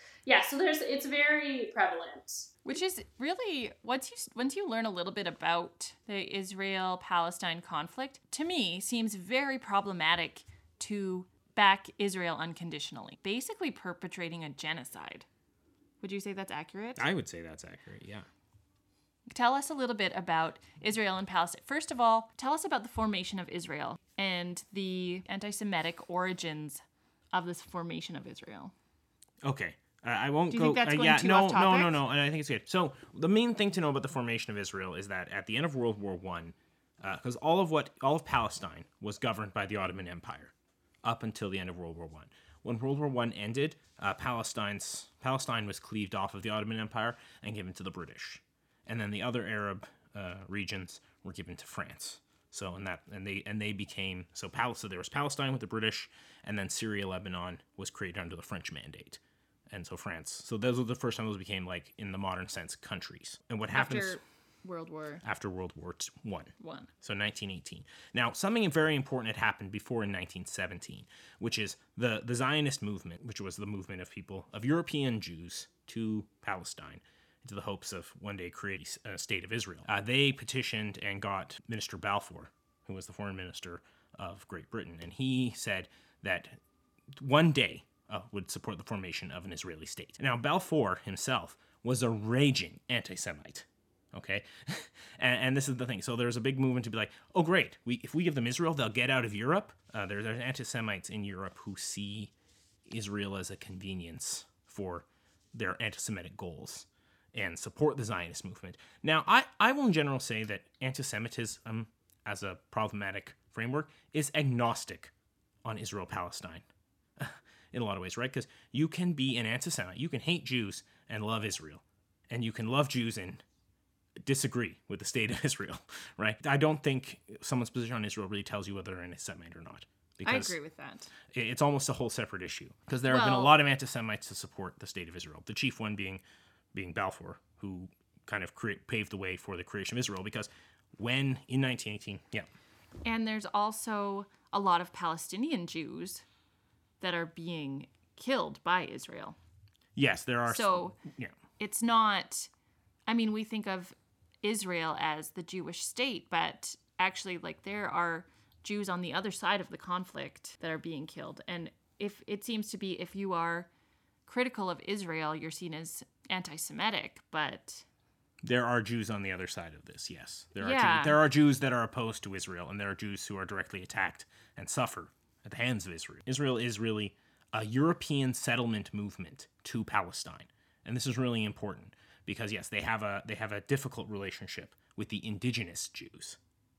yeah so there's it's very prevalent Which is really once you once you learn a little bit about the Israel Palestine conflict, to me seems very problematic to back Israel unconditionally, basically perpetrating a genocide. Would you say that's accurate? I would say that's accurate. Yeah. Tell us a little bit about Israel and Palestine. First of all, tell us about the formation of Israel and the anti Semitic origins of this formation of Israel. Okay. Uh, I won't Do you go. think that's uh, going yeah, too no, off no, no, no. And I think it's good. So the main thing to know about the formation of Israel is that at the end of World War One, because all of what all of Palestine was governed by the Ottoman Empire up until the end of World War One. When World War One ended, uh, Palestine's Palestine was cleaved off of the Ottoman Empire and given to the British, and then the other Arab uh, regions were given to France. So and that and they and they became so Pal- so there was Palestine with the British, and then Syria Lebanon was created under the French mandate, and so France. So those were the first time those became like in the modern sense countries. And what happens After World War after World War One? One. So 1918. Now, something very important had happened before in 1917, which is the the Zionist movement, which was the movement of people of European Jews to Palestine into the hopes of one day creating a state of Israel. Uh, they petitioned and got Minister Balfour, who was the foreign minister of Great Britain, and he said that one day uh, would support the formation of an Israeli state. Now, Balfour himself was a raging anti-Semite. Okay, and, and this is the thing. So there's a big movement to be like, oh great, we if we give them Israel, they'll get out of Europe. Uh, there, there's anti-Semites in Europe who see Israel as a convenience for their anti-Semitic goals and support the Zionist movement. Now, I, I will in general say that anti-Semitism as a problematic framework is agnostic on Israel Palestine in a lot of ways, right? Because you can be an anti Semite, you can hate Jews and love Israel, and you can love Jews and disagree with the state of Israel, right? I don't think someone's position on Israel really tells you whether they're an anti Semite or not. Because I agree with that. it's almost a whole separate issue because there have been a lot of anti-Semites to support the state of Israel. The chief one being being Balfour, who kind of create, paved the way for the creation of Israel. Because when in 1918, yeah, And there's also a lot of Palestinian Jews that are being killed by Israel. yes, there are. So yeah, it's not I mean, we think of Israel as the Jewish state, but actually like there are Jews on the other side of the conflict that are being killed. And if it seems to be if you are critical of Israel, you're seen as anti-Semitic, but there are Jews on the other side of this. Yes, there are. Yeah. Jews, there are Jews that are opposed to Israel, and there are Jews who are directly attacked and suffer at the hands of Israel. Israel is really a European settlement movement to Palestine, and this is really important because yes, they have a they have a difficult relationship with the indigenous Jews,